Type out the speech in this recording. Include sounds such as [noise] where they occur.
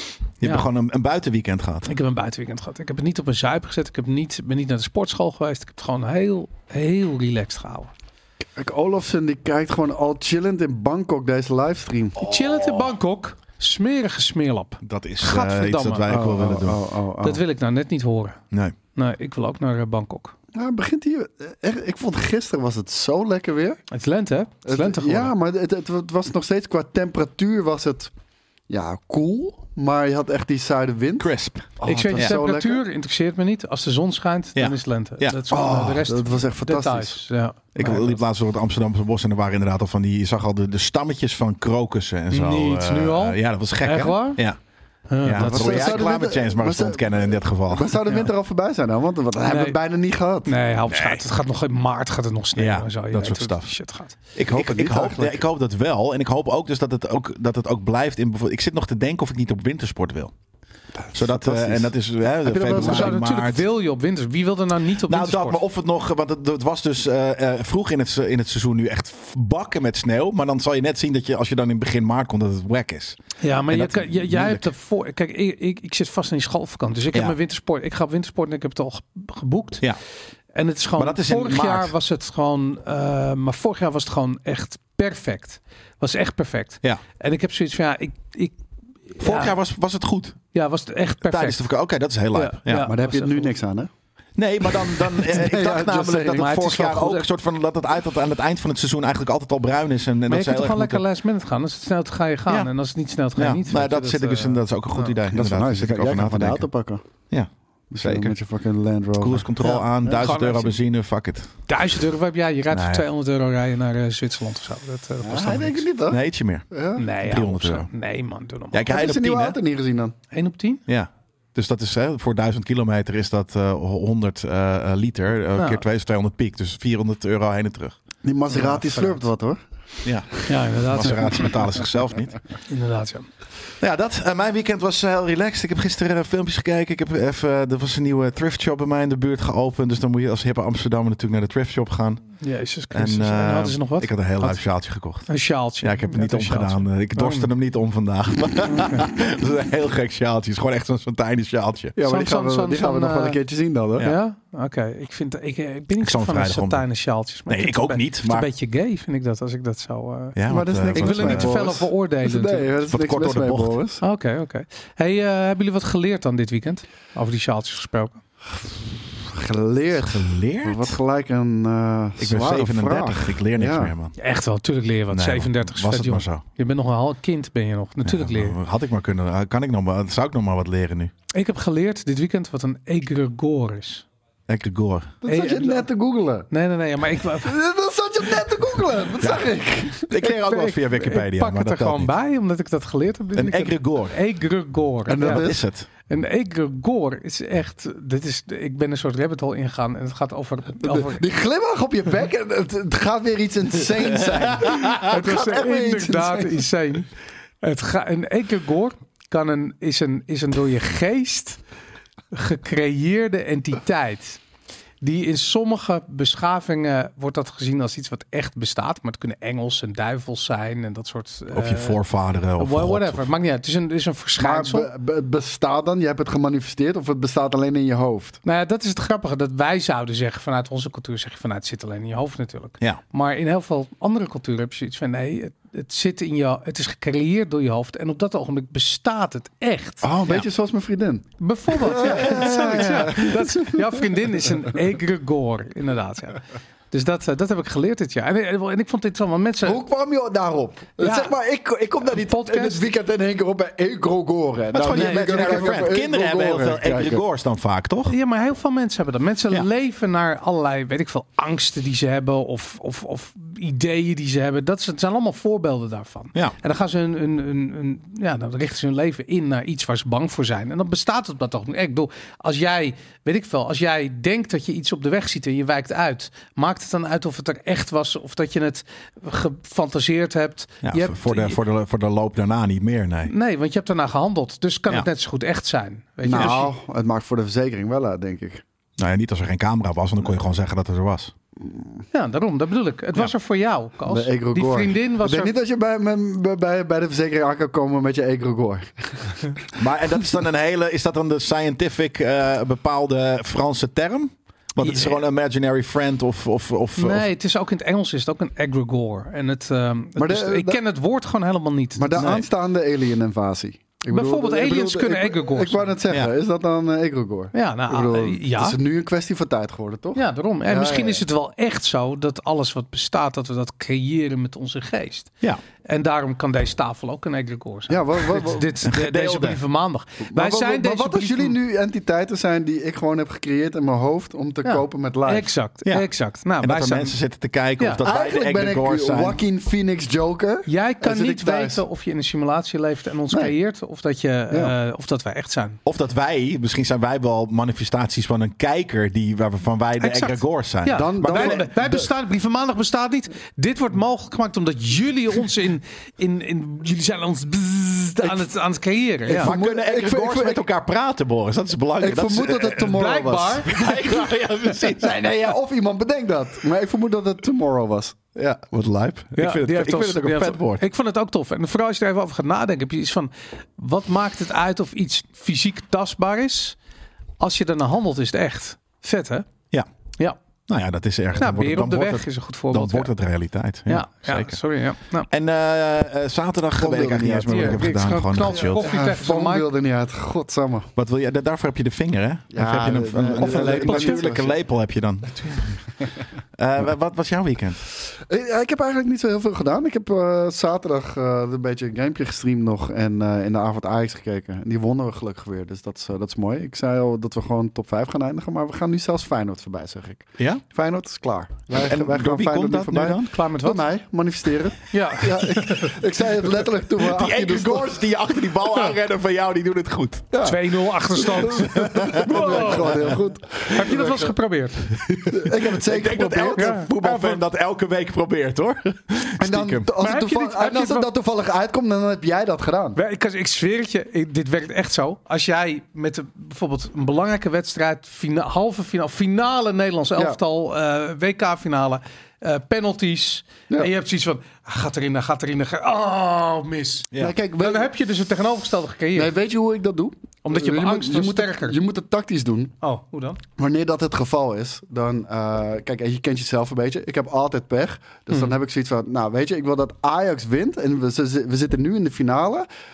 Je Ja. hebt gewoon een, een buitenweekend gehad. Ik heb een buitenweekend gehad. Ik heb het niet op een zuip gezet. Ik heb niet, ben niet naar de sportschool geweest. Ik heb het gewoon heel, heel relaxed gehouden. Kijk, Olofsen die kijkt gewoon al chillend in Bangkok deze livestream. Chillen Chillend in Bangkok. Smerige smeerlap. Dat is eh, Gadverdamme. iets dat wij ook wel willen doen. Oh, oh, oh. Dat wil ik nou net niet horen. Nee. Nee, ik wil ook naar eh, Bangkok. Nou, begint hier, echt, ik vond gisteren was het zo lekker weer. Het is lente, hè? Het is Het- lente geworden. ja, maar het, het, het was nog steeds qua temperatuur was het ja, cool. Maar je had echt die zuidenwind. Crisp. Oh, ik het zweet was de zo temperatuur, lekker. interesseert me niet. Als de zon schijnt, Ja. dan is het lente. Ja. Oh, Dat is gewoon, eh, de rest Oh, Dat was echt [laughs] fantastisch. details. Ja. Ik Nee, liep laatst door het Amsterdamse bos en er waren inderdaad al van die... Je zag al de, de stammetjes van krokussen en zo. Niet, eh, nu al? eh, Ja, dat was gek, Echt hè? waar? Ja. Eh, Ja, dat dat is- wil jij zou de climate winter- change maar eens maar- ontkennen in dit geval. Maar zou de winter al voorbij zijn dan? Want dat hebben we Nee. bijna niet gehad. Nee, hou op schuit. Het gaat nog in maart gaat het nog sneeuwen. Ja, en zo. Je dat weet soort hoe die stuff. Shit gaat. Ik hoop, Ik ik, niet hoop, eigenlijk. ja, ik hoop dat wel. En ik hoop ook dus dat het ook, dat het ook blijft. In, bijvoorbeeld- ik zit nog te denken of ik niet op wintersport wil. Zodat, eh, fantastisch. en dat is hè, februari, wel eens Maar zo, gezien? maart. natuurlijk wil je op winter. Wie wil er nou niet op Nou, dat, wintersport? maar of het nog, want het, het was dus eh, eh, vroeg in het, se- in het seizoen nu echt bakken met sneeuw. Maar dan zal je net zien dat je, als je dan in begin maart komt, dat het whack is. ja, maar en je dat kan- je- jij moeilijk. hebt ervoor... Kijk, ik, ik, ik zit vast in die schoolvakantie. Dus ik heb Ja. mijn wintersport. Ik ga op wintersport en ik heb het al ge- geboekt. Ja. En het is gewoon... Maar dat is in vorig maart. jaar was het gewoon... eh, maar vorig jaar was het gewoon echt perfect. Was echt perfect. Ja. En ik heb zoiets van, ja, ik... ik Vorig ja, jaar was, was het goed Ja, was het echt perfect. tijdens de vakantie. Oké, dat is heel leuk. Ja, Maar daar heb je nu niks aan, hè? Nee, maar dan, dan eh, Nee, ik ja, just dacht saying. namelijk dat Maar het het vorig is wel jaar goed. ook een soort van dat het uit, dat aan het eind van het seizoen eigenlijk altijd al bruin is. En, en Maar dat je kunt ze heel toch gewoon erg lekker last moeten- minute gaan. Als het snel gaat, ga je gaan. Ja. En als het niet snel gaat, ga Ja, je niet. nou, Weet dat je, zit ik dus eh, en dat is ook een goed ja. idee. Dat is wel inderdaad. nice. Dus Daar zit ik Jij over na kan te gewoon de auto denken. pakken. Ja, Dus Zeker. Met je fucking Land Rover. Cruise control Ja. aan, 1000 gewoon euro even- benzine, fuck it. Duizend euro, waar heb jij? Je rijdt Nee. voor 200 euro rijden naar eh, Zwitserland of zo. Dat eh, Ja, kost hij denkt dan niks. het niet, hoor. Nee, ietsje meer. Ja. Nee, 300 300 euro. euro. Nee man, doe normaal. Ja, ik rijd Heb op je nieuwe 10, hè? auto niet gezien dan? 1 op 10? Ja. Dus dat is hè, voor 1000 kilometer is dat eh, 100 eh, eh, liter, eh, Ja. keer 2 is 200 piek. Dus 400 euro heen en terug. Die Maserati Ja, slurpt wat hoor. Ja, Ja, inderdaad. Maserati's betalen zichzelf niet. Nou Inderdaad, ja. [laughs] ja, dat. eh, mijn weekend was eh, heel relaxed. Ik heb gisteren eh, filmpjes gekeken. Ik heb even, eh, er was een nieuwe thrift shop bij mij in de buurt geopend. Dus dan moet je als hippe Amsterdammer natuurlijk naar de thrift shop gaan. Jezus En, Christus. En, eh, hadden ze nog wat? Ik had een heel Had- leuk sjaaltje gekocht. Een sjaaltje. Ja, ik heb het niet Net een sjaaltje. omgedaan. Eh, Ik dorste Waarom? hem niet om vandaag. [laughs] dat is een heel gek sjaaltje. Het is gewoon echt zo'n zo'n tiny sjaaltje. Ja, maar Zo'n- die gaan we, zo'n- die gaan we zo'n, nog wel eh, een keertje zien dan hoor. Ja, oké. Ik, vind, ik, eh, ik ben Ik niet zal zo van hem de vrijdag om- satijnen sjaaltjes. Maar Nee, vind ik ook het be- niet, ik vind maar- het een beetje gay, vind ik dat, als ik dat zo... eh, Ja, maar want, dat is eh, niks Ik wat, wil er mij, niet te eh, fel Boris. over oordelen Dus Nee, natuurlijk. dat is Wat niks kort mis door de mee, bocht. Boris. Oké, oké. Hey, eh, hebben jullie wat geleerd dan dit weekend? Over die sjaaltjes gesproken. Geleerd. Geleerd? Wat gelijk een eh Ik ben zware 37. vraag. Ik leer niks Ja. meer, man. Ja, echt wel, natuurlijk leer je wat. Nee, 37 is was vet het maar jong. zo. Je bent nog een half kind, ben je nog. Natuurlijk Ja, leer je. Had ik maar kunnen. eh, Kan ik nog maar, zou ik nog maar wat leren nu? Ik heb geleerd dit weekend wat een egregore is. [laughs] Egregor. Dat zat je Hey, net te googelen. Nee, nee, nee. Maar [laughs] ik, ik, Dat zat je net te googelen. Dat zag ik. Ik leer ook wel eens via ik Wikipedia, pak maar het er dat telt gewoon niet. bij, omdat ik dat geleerd heb dit Een weekend. egregor. Egregore. En dat ja. Wat is- is het? Een egregore is echt... Dit is, ik ben een soort rabbit hole ingegaan en het [laughs] gaat over... over Die glimlach op je bek. en Het, het gaat weer iets insane zijn. het was Ah, gaat echt weer iets inderdaad insane. insane. Het ga, een egregore kan een, is, een, is een door je geest gecreëerde entiteit. Die in sommige beschavingen wordt dat gezien als iets wat echt bestaat. Maar het kunnen engels en duivels zijn en dat soort... Of je eh, voorvaderen of wha- God, whatever, maakt niet uit. Het is een, het is een Maar verschijnsel. be- be- het bestaat dan? Je hebt het gemanifesteerd of het bestaat alleen in je hoofd? Nou ja, dat is het grappige. Dat wij zouden zeggen vanuit onze cultuur, zeg je vanuit het zit alleen in je hoofd natuurlijk. Ja. Maar in heel veel andere culturen heb je zoiets van nee, het, het zit in je, het is gecreëerd door je hoofd en op dat ogenblik bestaat het echt. Oh, een beetje zoals mijn vriendin. Bijvoorbeeld, ja, dat zou ik zeggen. Dat is- jouw vriendin is een egregore, inderdaad. Ja. Dus dat, eh, dat heb ik geleerd dit jaar. En, eh, en, en ik vond dit allemaal mensen. Hoe kwam je daarop? Ja. Zeg maar, ik, ik kom daar niet podcast. in het weekend in één keer op bij Egrogore. Dat is Nou, gewoon die je nee, weekend imaginary ga ik even friend. Kinderen hebben heel veel Egrogore kijken. egregors dan vaak, toch? Ja, maar heel veel mensen hebben dat. Mensen Ja. leven naar allerlei, weet ik veel, angsten die ze hebben. Of, of, of ideeën die ze hebben. Dat is- het zijn allemaal voorbeelden daarvan. Ja. En dan gaan ze hun, hun, hun, hun- ja, dan richten ze hun leven in naar iets waar ze bang voor zijn. En dan bestaat het maar toch niet. Ik bedoel, als jij, weet ik veel, als jij denkt dat je iets op de weg ziet en je wijkt uit, maakt het dan uit of het er echt was of dat je het gefantaseerd hebt. Ja, je voor- hebt- voor, de, voor, de, voor de loop daarna niet meer, nee. Nee, want je hebt daarna gehandeld. Dus kan Ja. het net zo goed echt zijn. Weet je? Dus Nou, het maakt voor de verzekering wel uit, denk ik. Nou ja, niet als er geen camera was, want dan kon je gewoon zeggen dat het er was. Dus- Ja, daarom, dat bedoel ik. Het was er voor jou, Kas. De Egregore. Die vriendin Ik was denk er. niet dat je bij, bij- bij, bij de verzekering aan kan komen met je egregor. Maar en dat is dan een hele, is dat dan de scientific eh, bepaalde Franse term? Want het is Ja. gewoon een imaginary friend of... of, of of- Nee, het is ook in het Engels is het ook een egregore. En het, ehm, het Maar de- is- ik de- ken het woord gewoon helemaal niet. Maar de Nee. aanstaande alien-invasie. Ik bedoel, Bijvoorbeeld ik bedoel, aliens ik- kunnen egregores Ik wou net zeggen, Ja. is dat dan eh, egregor? ja, nou, Ik bedoel, eh, ja. Het is nu een kwestie van tijd geworden, toch? ja, daarom. En Ja, misschien ja, ja. is het wel echt zo dat alles wat bestaat, dat we dat creëren met onze geest. Ja. En daarom kan deze tafel ook een egregore zijn. Ja, wat, wat, wat, [laughs] dit, dit, de- deze gedeelde. brief van maandag. Wij maar wat- zijn maar deze wat als brief jullie van- nu entiteiten zijn die ik gewoon heb gecreëerd in mijn hoofd om te Ja. kopen met live? Exact, Ja. exact. Nou, wij En dat er zijn- mensen zitten te kijken Ja. of dat wij de Eigenlijk ben ik egregores zijn. Joaquin Phoenix Joker. Jij kan zit ik niet thuis. weten of je in een simulatie leeft en ons Nee. creëert of dat, je, Ja. eh, of dat wij echt zijn. Of dat wij, misschien zijn wij wel manifestaties van een kijker die, waarvan wij de Exact. egregores zijn. Ja, Dan- maar dan- wij, de- wij bestaan, Brieven Maandag bestaat niet. Dit wordt mogelijk gemaakt omdat jullie ons in, in, in jullie zijn ons bzzzt aan het, aan het creëren. Ja. Maar vermoed- kunnen ik- ik- egregores ik- met elkaar praten, Boris? Dat is belangrijk. Ik Dat is, vermoed dat eh, het Tomorrow was. Blijkbaar. [laughs] blijkbaar, [laughs] ja, precies. Nee, nee, ja, of iemand bedenkt dat. Maar ik vermoed dat het Tomorrow was. Ja, wat lijp. Ja, ik vind die het, heeft ik vind ons- het ook die een heeft- vet woord. Ik vond het ook tof. En vooral als je er even over gaat nadenken, heb je iets van: wat maakt het uit of iets fysiek tastbaar is? Als je daarna handelt, is het echt. Vet, hè? Ja. Ja. Nou ja, dat is erg. Nou, Dan wordt weer het- op de dan weg wordt het- is een goed Dan voorbeeld. wordt het realiteit. Ja, ja. Ja, ja, zeker. sorry. Ja. Nou, En eh, eh, zaterdag Kom weet ik er niet eigenlijk niet eens uit. meer wat ik Ja, heb ik gedaan. schrok- Gewoon knal- gechilled. Koffie Ja, tegen zo'n Van mic. wilde niet uit. Godsamme. Wat wil je? da- Daarvoor heb je de vinger, hè? Ja, of heb je een, nee, een, nee, een nee, lepeltje. natuurlijke lepel heb je [laughs] dan? Eh, wa- wat was jouw weekend? Eh, Ik heb eigenlijk niet zo heel veel gedaan. Ik heb eh, zaterdag eh, een beetje een gamepje gestreamd nog. En eh, in de avond Ajax gekeken. En die wonnen we gelukkig weer. Dus dat is, eh, dat is mooi. Ik zei al dat we gewoon top 5 gaan eindigen. Maar we gaan nu zelfs Feyenoord voorbij, zeg ik. Ja? Feyenoord is klaar. Wij, En wij door wie komt dat nu dan? klaar met Wat? wat? mij, manifesteren. Ja. Ja, ik, ik zei het letterlijk toen we Die achter de ene stonden. scores die je achter die bal aanrennen van jou, die doen het goed. 2-0 achterstand. [laughs] Dat werkt Wow. gewoon heel goed. Heb je dat wel eens geprobeerd? Ik heb het Ik zeker denk dat geprobeerd. elke Ja. voetbalfan dat elke week probeert, hoor. [laughs] En dan, Stiekem. als, Maar het heb je toeval- niet- heb en je als het wel- dan toevallig uitkomt, dan heb jij dat gedaan. Wij- Ik, ik zweer het je, ik- dit werkt echt zo. Als jij met de, bijvoorbeeld een belangrijke wedstrijd, fina, halve finale, finale Nederlands elftal, eh, WK-finale, eh, penalties. Ja. En je hebt zoiets van, hij gaat erin, hij gaat erin, hij gaat- oh, mis. Ja. Nou, kijk, Dan weet- heb je dus het tegenovergestelde gecreëerd. nee, weet je hoe ik dat doe? Omdat je moet- angst je is moet, sterker. Je moet het tactisch doen. Oh, hoe dan? Wanneer dat het geval is, dan... eh, kijk, en je kent jezelf een beetje. Ik heb altijd pech. Dus Hmm. dan heb ik zoiets van... Nou, weet je, ik wil dat Ajax wint. En we, ze- we zitten nu in de finale